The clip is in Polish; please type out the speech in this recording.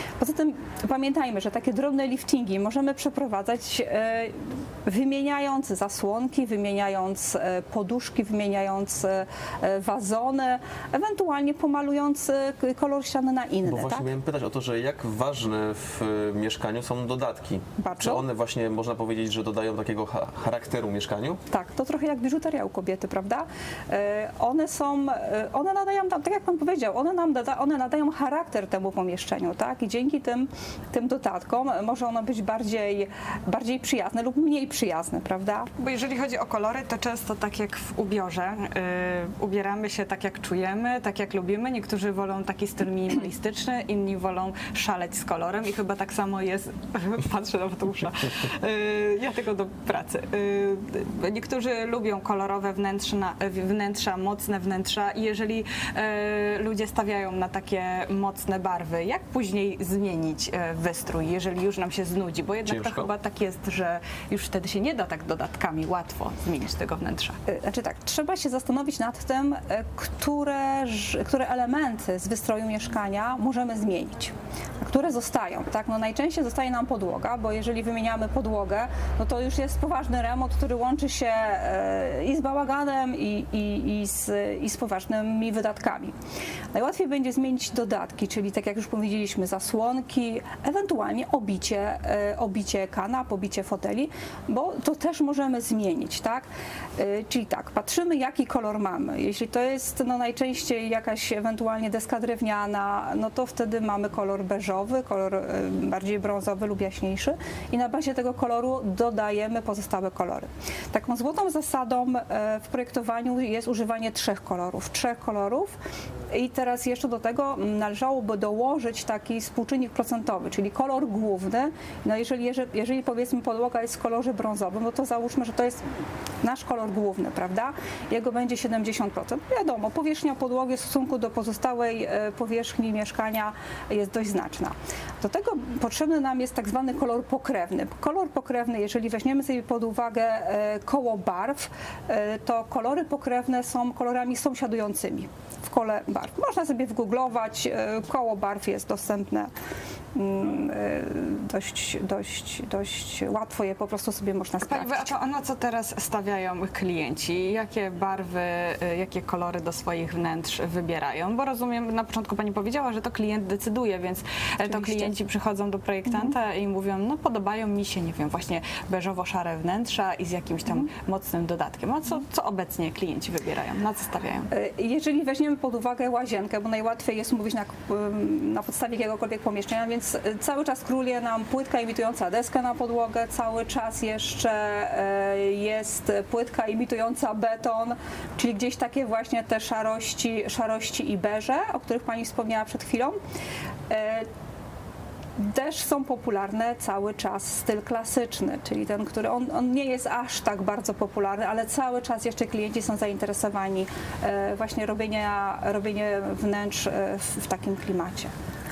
Poza tym pamiętajmy, że takie drobne liftingi możemy przeprowadzać e, wymieniając zasłonki, wymieniając poduszki, wymieniając wazony, ewentualnie pomalując e, kolor ściany na Bo inny, właśnie tak? miałem pytać o to, że jak ważne w y, mieszkaniu są dodatki. Bardzo. Czy one właśnie można powiedzieć, że dodają takiego cha- charakteru mieszkaniu? Tak, to trochę jak biżuteria u kobiety, prawda? E, One są, e, one nadają, tam, tak jak Pan powiedział, one nam one nadają charakter temu pomieszczeniu, tak? I dzięki tym, tym dodatkom może ono być bardziej, bardziej przyjazne lub mniej przyjazne, prawda? Bo jeżeli chodzi o kolory, to często tak jak w ubiorze, y, ubieramy się tak jak czujemy, tak jak lubimy. Niektórzy wolą taki styl minimalistyczny, inni wolą szaleć z kolorem i chyba tak samo jest, patrzę na Mateusza, y, ja tylko do pracy. Y, niektórzy lubią kolorowe wnętrza, wnętrza, mocne wnętrza i jeżeli y, ludzie stawiają na takie mocne barwy, jak później zmienić wystrój, jeżeli już nam się znudzi? Bo jednak Ciężko? to chyba tak jest, że już wtedy się nie da tak dodatkami łatwo zmienić tego wnętrza. Znaczy tak, trzeba się zastanowić nad tym, e, które, elementy z wystroju mieszkania możemy zmienić, które zostają. Tak? No najczęściej zostaje nam podłoga, bo jeżeli wymieniamy podłogę, no to już jest poważny remont, który łączy się e, i z bałaganem, i, i, i, z, i z poważnymi wydatkami. Najłatwiej będzie zmienić dodatki, czyli tak jak już powiedzieliśmy, zasłonki, ewentualnie obicie, e, obicie kanap, obicie foteli, bo to też możemy zmienić, tak? E, Czyli tak, patrzymy jaki kolor mamy. Jeśli to jest no, najczęściej jakaś ewentualnie deska drewniana, no to wtedy mamy kolor beżowy, kolor e, bardziej brązowy lub jaśniejszy i na bazie tego koloru dodajemy pozostałe kolory. Taką złotą zasadą e, w projektowaniu jest używanie trzech kolorów. Trzech kolorów i teraz jeszcze do tego należałoby dołożyć taki współczynnik procentowy, czyli kolor główny. No jeżeli, jeżeli powiedzmy podłoga jest w kolorze brązowym, no to załóżmy, że to jest nasz kolor główny, prawda? Jego będzie 70%. Wiadomo, powierzchnia podłogi w stosunku do pozostałej e, powierzchni mieszkania jest dość znaczna. Do tego potrzebny nam jest tak zwany kolor pokrewny. Kolor pokrewny, jeżeli weźmiemy sobie pod uwagę e, koło barw, e, to kolory pokrewne są kolorami sąsiadującymi w kole barw. Można sobie wygooglować, koło barw jest dostępne dość, dość, dość łatwo je po prostu sobie można Pani sprawdzić. A na co teraz stawiają klienci? Jakie barwy, y, jakie kolory do swoich wnętrz wybierają? Bo rozumiem, na początku Pani powiedziała, że to klient decyduje, więc e, to Oczywiście. klienci przychodzą do projektanta i mówią, no podobają mi się, nie wiem, właśnie beżowo-szare wnętrza i z jakimś tam mocnym dodatkiem. A co, co obecnie klienci wybierają? Na co stawiają? E, Jeżeli weźmiemy pod uwagę łazienkę, bo najłatwiej jest mówić na, na podstawie jakiegokolwiek pomieszczenia, więc cały czas króluje nam płytka imitująca deskę na podłogę, cały czas jeszcze e, jest płytka imitująca beton, czyli gdzieś takie właśnie te szarości, szarości i beże, o których Pani wspomniała przed chwilą. E, też są popularne cały czas styl klasyczny, czyli ten, który on, on nie jest aż tak bardzo popularny, ale cały czas jeszcze klienci są zainteresowani e, właśnie robienia, robienie wnętrz e, w takim klimacie.